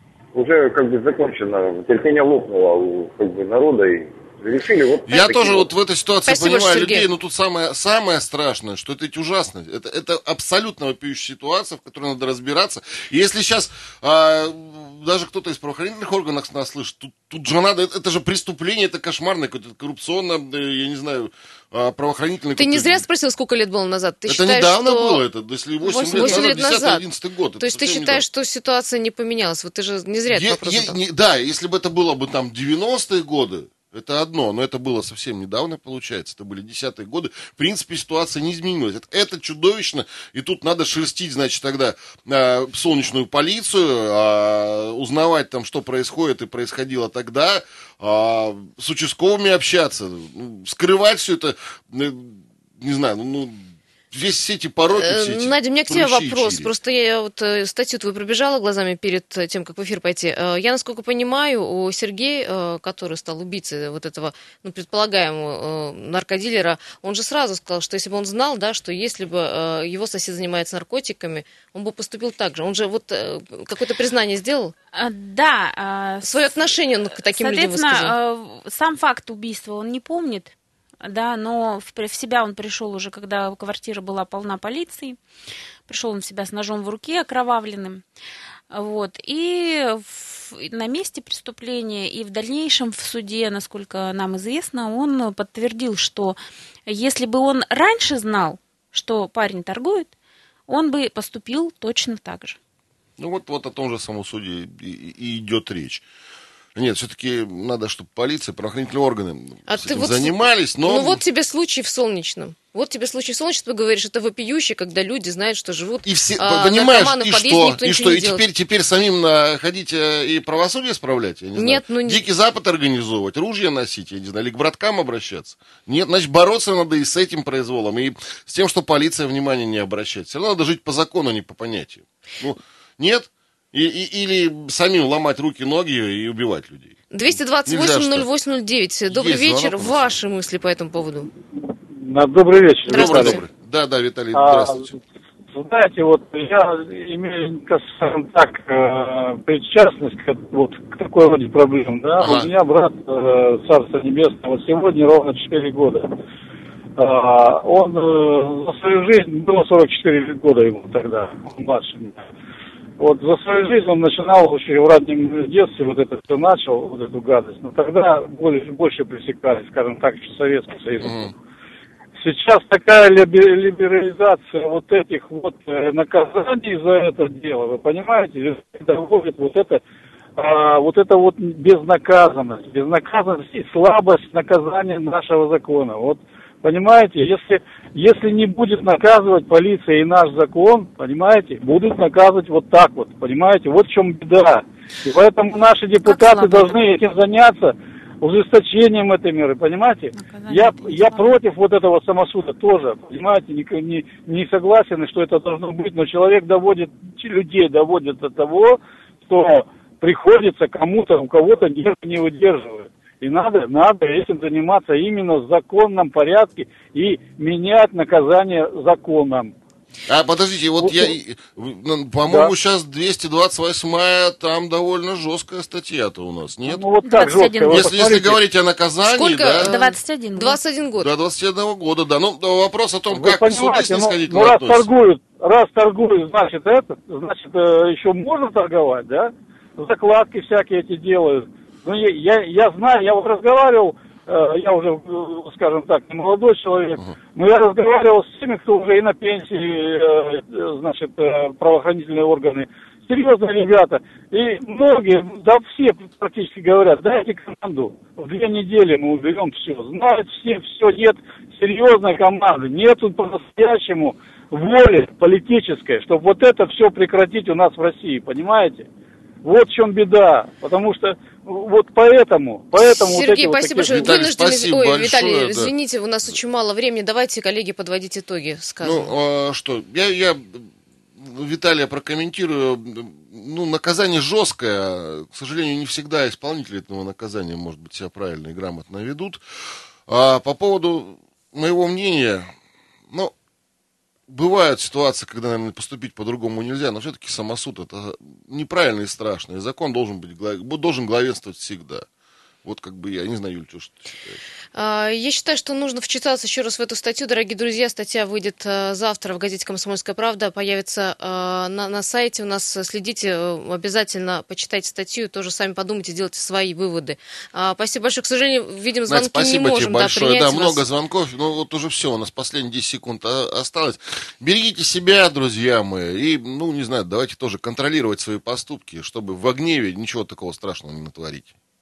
уже как бы закончено, терпение лопнуло у как бы, народа и решили вот Я тоже вот в этой ситуации Спасибо, понимаю Сергей. людей, но тут самое, самое страшное, что это ведь ужасно. Это, это абсолютно вопиющая ситуация, в которой надо разбираться. И если сейчас а, даже кто-то из правоохранительных органов нас слышит, тут, тут же надо, это, это же преступление, это кошмарное, какое-то коррупционное, я не знаю, а, правоохранительное. Ты не зря спросил, сколько лет было назад. Ты это считаешь, недавно что... было, это, если 8, Восемь- лет восемь назад, лет назад. 10-11 год. это То есть ты считаешь, недавно. что ситуация не поменялась? Вот ты же не зря этот вопрос е- задал. не- да, если бы это было бы там 90-е годы, это одно, но это было совсем недавно, получается, это были десятые годы. В принципе, ситуация не изменилась. Это, это чудовищно, и тут надо шерстить, значит, тогда э, солнечную полицию, а, узнавать там, что происходит и происходило тогда, а, с участковыми общаться, ну, скрывать все это, э, не знаю, ну, ну, весь все эти пороки, Э, все эти Надя, у меня к тебе вопрос. чири. Просто я вот э, статью твою пробежала глазами перед э, тем, как в эфир пойти. Я, насколько понимаю, у Сергея, который стал убийцей вот этого, ну, предполагаемого наркодилера, он же сразу сказал, что если бы он знал, да, что если бы его сосед занимается наркотиками, он бы поступил так же. Он же вот какое-то признание сделал? А, Да. а, Свое отношение он к таким людям высказал? Соответственно, сам факт убийства он не помнит, да, но в, в себя он пришел уже, когда квартира была полна полиции. Пришел он в себя с ножом в руке, окровавленным. Вот. И в- на месте преступления и в дальнейшем в суде, насколько нам известно, он подтвердил, что если бы он раньше знал, что парень торгует, он бы поступил точно так же. Ну вот, вот о том же самом суде и, и- идет речь. Нет, все-таки надо, чтобы полиция, правоохранительные органы А ты вот- занимались, но... Ну вот тебе случай в Солнечном. Вот тебе случай солнечества, говоришь, это вопиюще, когда люди знают, что живут И все, а, понимаешь, в и что, и что, и делает. теперь, теперь самим на, ходить э, и правосудие справлять, я не Нет, знаю. ну не- Дикий Запад организовывать, ружья носить, я не знаю, или к браткам обращаться. Нет, значит, бороться надо и с этим произволом, и с тем, что полиция внимания не обращает. Все равно надо жить по закону, а не по понятию. Ну, нет? И, и- или самим ломать руки, ноги и убивать людей. Нельзя, что ли? 228-08-09. Добрый Есть вечер. нас. Ваши мысли по этому поводу? На- Добрый вечер. Здравствуйте. Добрый, добрый. Да, да, Виталий, А, здравствуйте. знаете, вот я имею, скажем так, э, причастность к, вот, к такой роде проблем, да. Ага. У меня брат, э, Царство Небесное, вот сегодня ровно 4 года. А, он э, за свою жизнь, было 44 года ему тогда, младше меня. Вот за свою жизнь он начинал еще в раннем детстве, вот это все начал, вот эту гадость. Но тогда больше, больше пресекали, скажем так, еще Советский Союз. Мгм. Сейчас такая либе- либерализация вот этих вот э, наказаний за это дело, вы понимаете, доводит вот это, а, вот это вот безнаказанность, безнаказанность и слабость наказания нашего закона. Вот понимаете, если если не будет наказывать полиция и наш закон, понимаете, будут наказывать вот так вот, понимаете, вот в чем беда. И поэтому наши депутаты должны этим заняться ужесточением этой меры, понимаете? Наказание Я, я против вот этого самосуда тоже, понимаете, не, не, не согласен, что это должно быть, но человек доводит, людей доводит до того, что приходится кому-то, у кого-то нервы не выдерживает. И надо, надо этим заниматься именно в законном порядке и менять наказание законом. А подождите, вот я, ну, по-моему, Да. сейчас 228-я, там довольно жесткая статья-то у нас, нет? Ну вот так 21 жестко. если, если говорить о наказании, Сколько, да, э, 21 год. 21 год. до 21 года, да. Ну, вопрос о том, Вы как суды понимаете, ну, снисходительно ну раз относятся. торгуют, раз торгуют, значит это, значит э, еще можно торговать, да? Закладки всякие эти делают. Ну я, я, я знаю, я вот разговаривал, э, я уже, э, скажем так, не молодой человек, но я разговаривал с теми, кто уже и на пенсии, э, значит, правоохранительные органы. Серьезные ребята. И многие, да все практически говорят, дайте команду. В две недели мы уберем все. Знают все, все, нет серьезной команды. Нету по-настоящему воли политической, чтобы вот это все прекратить у нас в России, понимаете? Вот в чем беда. Потому что вот поэтому, поэтому вот Сергей, вот спасибо такие- большое. Виталий, Вынуждены- спасибо Ой, большое, Виталий, да. извините, у нас очень мало времени. Давайте, коллеги, подводить итоги, скажем. Ну, а что, я, я Виталия прокомментирую. Ну, наказание жесткое. К сожалению, не всегда исполнители этого наказания, может быть, себя правильно и грамотно ведут. А по поводу моего мнения, ну, бывают ситуации, когда, наверное, поступить по-другому нельзя, но все-таки самосуд это неправильно и страшно. И закон должен, быть, должен главенствовать всегда. Вот как бы я не знаю, Юль, что ты считаешь? А, Я считаю, что нужно вчитаться еще раз в эту статью. Дорогие друзья, статья выйдет э, завтра в газете «Комсомольская правда», появится э, на, на сайте у нас. Следите, э, обязательно почитайте статью, тоже сами подумайте, делайте свои выводы. А, Спасибо большое. К сожалению, видим, Надь, звонки спасибо не можем тебе да, большое. Да, вас. много звонков. Ну, вот уже все, у нас последние 10 секунд а- осталось. Берегите себя, друзья мои. И, ну, не знаю, давайте тоже контролировать свои поступки, чтобы в гневе ничего такого страшного не натворить.